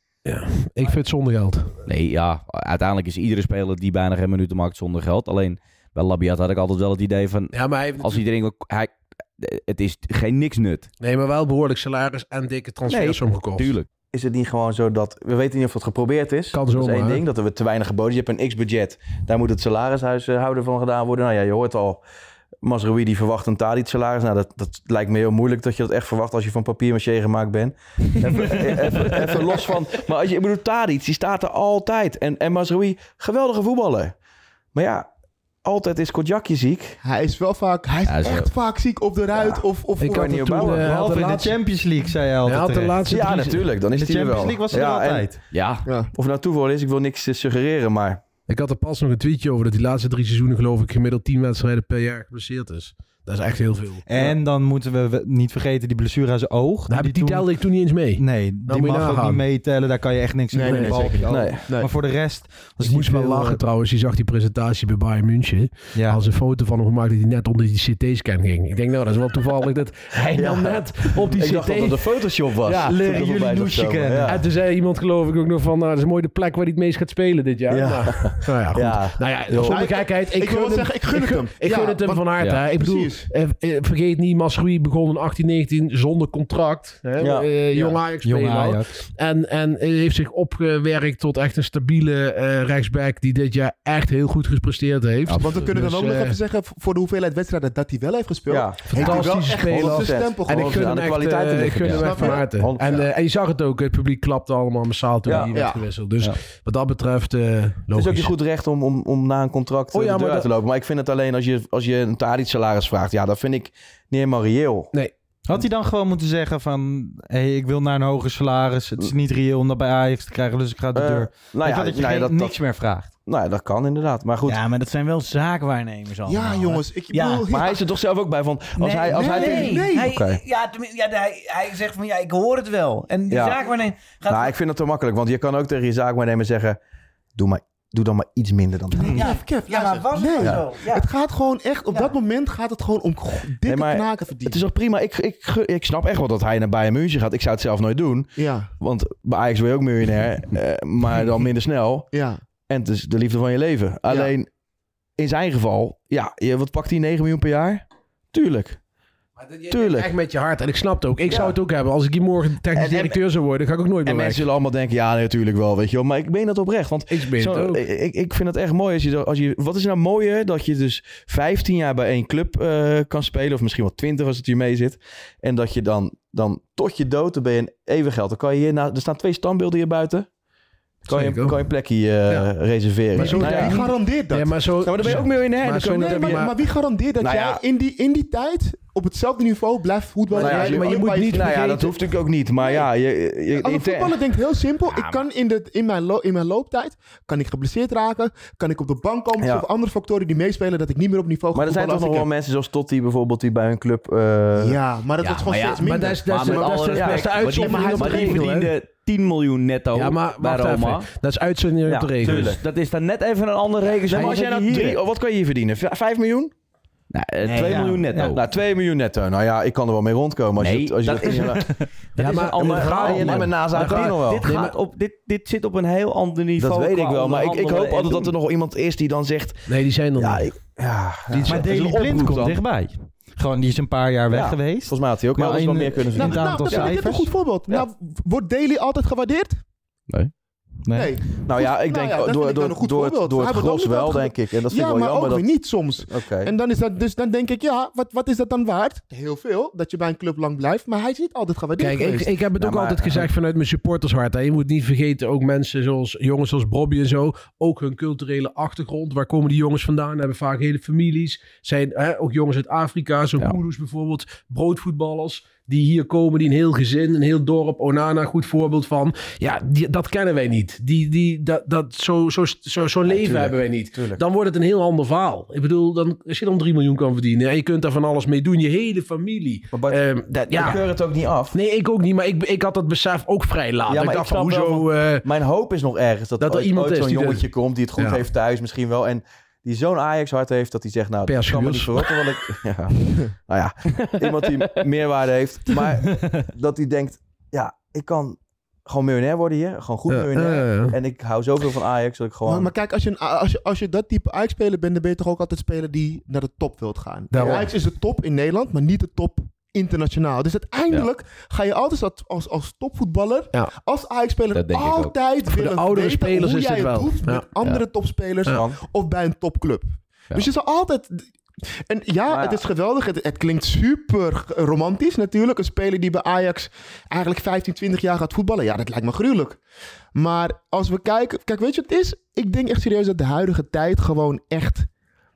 Ik vind het zonder geld. Nee, ja, uiteindelijk is iedere speler die bijna geen minuten maakt zonder geld. Alleen bij Labiat had ik altijd wel het idee van, Ja, maar hij heeft als iedereen... wil- Hij, het is geen niks nut. Nee, maar wel behoorlijk salaris en dikke transfersom gekost. Tuurlijk. Is het niet gewoon zo dat... We weten niet of dat geprobeerd is. Kan Dat zomaar, is één hè? ding, dat er te weinig geboden is. Je hebt een x-budget. Daar moet het salarishuishouden van gedaan worden. Nou ja, je hoort al... Masrowi die verwacht een Tadic salaris. Nou, dat, dat lijkt me heel moeilijk dat je dat echt verwacht als je van papier maché gemaakt bent. even, even, even los van... Maar als je, ik bedoel, Tadic, die staat er altijd. En, en Masrowi, geweldige voetballer. Maar ja, altijd is Kodjakje ziek. Hij is wel vaak... Hij is Ja, zo. echt vaak ziek op de ruit of... of Ik of- kan niet opbouwen. eh, Behalve had de in de laatste- Champions League, zei hij altijd had de terecht. laatste Ja, drie- natuurlijk. Dan is De hij er wel. Champions League was er ja, wel en- altijd. Ja. Of het nou toeval is, ik wil niks eh, suggereren, maar... Ik had er pas nog een tweetje over dat die laatste drie seizoenen geloof ik gemiddeld 10 wedstrijden per jaar geblesseerd is. Dat is echt heel veel. En dan moeten we we niet vergeten die blessure aan zijn oog. die telde ik toen niet eens mee. Nee, moet die je mag ook nagaan. niet meetellen. Daar kan je echt niks aan Nee, doen. nee, behalve zeker je niet. oog. Nee, nee. Oh. Maar voor de rest... was ik moest wel veel, lachen eh, trouwens. Je zag die presentatie bij Bayern München. Ja. Als een foto van hem gemaakt dat hij net onder die CT-scan ging. Ik denk, nou, dat is wel toevallig dat hij dan Ja. net op die Ik CT... dacht dat het een Photoshop was. Ja, Leren jullie Photoshop bij Noesje of zo, kennen. ja. En toen zei iemand, geloof ik, ook nog van... Nou, dat is mooi de plek waar hij het meest gaat spelen dit jaar. Ja. Nou, nou ja, goed. Ja. Nou ja, Joh. zonder gekheid. Ik, Ik wil gun zeggen, ik gun het hem. Ik gun Ja, het hem want- van harte. Ja. hè. Ik bedoel, Precies. eh, eh, vergeet niet, Masroei begon in 1819 zonder contract. Hè? Ja. Eh, jong Ja. Ajax Jong speler. Ajax. En, en heeft zich opgewerkt tot echt een stabiele eh rechtsback... die dit jaar echt heel goed gepresteerd heeft. Want we kunnen Dus, dan ook nog eh, even zeggen, voor de hoeveelheid wedstrijden dat hij wel heeft gespeeld. Ja, heeft hij wel fantastische echt wel speler. zijn stempel En ik gewoon gezet. gun hem echt, eh, ik gun hem echt van harte. Snap je? En, eh, en je zag het ook, het publiek klapte allemaal massaal toen Ja. hij werd Ja. gewisseld. Dus Ja. wat dat betreft, eh, Het is ook logisch. je goed recht om, om, om na een contract Oh oh, ja, maar uit te dat- lopen. Maar ik vind het alleen als je, als je een Tadic salaris vraagt. Ja, dat vind ik niet helemaal reëel. Nee. Had hij dan gewoon moeten zeggen van... hey, ik wil naar een hoger salaris. Het is niet reëel om dat bij Ajax te krijgen. Dus ik ga de Eh, deur. nou Ik ja, wil dat je nou geen- ja, dat- niks meer vraagt. Nou ja, dat kan inderdaad. Maar goed. Ja, maar dat zijn wel zaakwaarnemers allemaal. hè? Maar hij is er toch zelf ook bij van... Als Nee, hij, als hij nee, nee. Hij- Oké. ja, tenmin- ja, hij, hij zegt van ja, ik hoor het wel. En die Ja. zaakwaarnemer gaat Nou, ik vind dat te makkelijk. Want je kan ook tegen je zaakwaarnemer zeggen... Doe, maar, doe dan maar iets minder dan dat. Kev, Kev, ja, maar was het nee. wel zo? Het gaat gewoon echt, op dat moment gaat het gewoon om go- dikke Nee, maar knaken verdienen. Het is toch prima. Ik, ik, ge- ik snap echt wel dat hij naar Bayern München gaat. Ik zou het zelf nooit doen. Ja. Want bij Ajax ben je ook miljonair. eh, maar dan minder snel. Ja. En het is de liefde van je leven. Alleen in zijn geval. Ja, je, wat pakt hij? 9 miljoen per jaar? Tuurlijk. Tuurlijk. Echt met je hart. En ik snap het ook. Ik zou het ook hebben. Als ik hier morgen technisch directeur zou worden, ga ik ook nooit meer En weg. mensen zullen allemaal denken, ja, nee, natuurlijk wel, weet je wel. Maar ik meen dat oprecht. Want Ik meen het zo- eh, ook. Ik, ik vind het echt mooi. Als je, zo- als je, wat is nou mooier dat je dus 15 jaar bij één club eh, kan spelen. Of misschien wel 20 als het hier mee zit. En dat je dan, dan tot je dood, dan ben je een eeuwig geld. Dan kan je hier, na- er staan twee standbeelden hier buiten. Kan je, Zeker. kan je een plekje eh, reserveren. Maar zo- Nou ja. wie garandeert dat? Ja, maar zo- Nou, dan ben je ook miljonair, dan kun je nee, dat- maar, maar- maar wie garandeert dat Nou jij ja. in die, in die tijd op hetzelfde niveau blijft voetballen? Nou ja, Jij- waar Nou ja, dat hoeft natuurlijk ook niet. Maar ja, je, je, je- Als een inter- voetballer denkt heel simpel. ik kan in, de, in, mijn lo- in mijn looptijd kan ik geblesseerd raken. Kan ik op de bank komen. Ja. Of andere factoren die meespelen dat ik niet meer op niveau ga Maar er zijn toch nog wel voetballen mensen zoals Totti bijvoorbeeld die bij hun club... eh, Ja, maar dat wordt gewoon steeds minder. Maar die verdiende 10 miljoen Oh, netto Ja, maar bij wacht Roma. even. Dat is uitzending op de regels. dus dat is dan net even een andere regel. maar als jij nou drie, oh, wat kan je hier verdienen? V- Vijf miljoen? Nou, eh, Nee, 2 ja. miljoen netto. Ja. Nou, 2 miljoen netto. Nou ja, ik kan er wel mee rondkomen. Als nee, je, als je dat, is, Ja, dat maar- is een ander maar- verhaal. nee, maar NASA Dit kan gaat- nog wel. Dit, Nee, gaat maar- op, dit, dit zit op een heel ander niveau. Dat weet qua ik wel, maar ik, ik hoop onderhandelen altijd en dat er nog iemand is die dan zegt... Nee, die zijn er ja, ik- ja, ja. maar Dat is een Daily Blind oproep komt dan. dichtbij. Gewoon, die is een paar jaar weg Ja, geweest. Volgens mij had hij ook Maar wel eens in- wat meer kunnen Nou, verdienen. nou, dat vind ik net een goed voorbeeld. Nou, wordt Daily altijd gewaardeerd? Nee. Nee. Nou ja, ik Nou denk ja, dat vind door, ik dan door, een goed door, het- voorbeeld. door Hij het wordt ook gros niet wel, altijd denk ik. En dat vind ja, ik wel maar jammer. ook dat- weer niet soms. Oké. En dan, is dat, dus dan denk ik, ja, wat, wat is dat dan waard? Heel veel, dat je bij een club lang blijft. Maar hij is niet altijd gewaardeerd Kijk, ik, geweest. ik heb Nou, het ook altijd gezegd vanuit mijn supportershart. Hè. Je moet niet vergeten, ook mensen zoals jongens zoals Bobby en zo, ook hun culturele achtergrond. Waar komen die jongens vandaan? Hebben vaak hele families. Zijn hè, ook jongens uit Afrika, zo'n Kudus bijvoorbeeld, broodvoetballers. Die hier komen, die een heel gezin, een heel dorp, Onana, goed voorbeeld van. Ja, die, dat kennen wij niet. Die, die, dat, dat, Zo'n zo, zo, zo'n leven tuurlijk, hebben wij niet. tuurlijk. Dan wordt het een heel ander verhaal. Ik bedoel, dan, als je dan 3 miljoen kan verdienen en je kunt daar van alles mee doen, je hele familie. Ehm, dat, ja. Ik keur het ook niet af. Nee, ik ook niet. Maar ik, ik had dat besef ook vrij laat. Ja, ik maar dacht ik van, snap wel hoezo... eh, Mijn hoop is nog ergens dat, dat er ooit- iemand ooit is zo'n die jongetje dit- komt die het goed Ja. heeft thuis misschien wel. En die zo'n Ajax hart heeft dat hij zegt, nou, dat Per kan me niet Schuurs. verrotten. Want ik, ja, nou ja, iemand die meerwaarde heeft. Maar dat hij denkt, ja, ik kan gewoon miljonair worden hier. Gewoon goed Ja, miljonair. ja, ja. En ik hou zoveel van Ajax dat ik gewoon... Maar, maar kijk, als je, een, als, je, als je dat type Ajax-speler bent, dan ben je toch ook altijd speler die naar de top wilt gaan. Daarom. Ajax is de top in Nederland, maar niet de top internationaal. Dus uiteindelijk ga je altijd als, als, als topvoetballer, Ja. als Ajax-speler Dat denk ik ook. altijd Voor de willen oudere weten spelers hoe is jij dit wel. het doet met Ja. andere Ja. topspelers Ja. of bij een topclub. Dus je zal altijd... En ja, het is geweldig. Het, het klinkt super romantisch natuurlijk. Een speler die bij Ajax eigenlijk 15, 20 jaar gaat voetballen. Ja, dat lijkt me gruwelijk. Maar als we kijken... Kijk, weet je wat het is? Ik denk echt serieus dat de huidige tijd gewoon echt...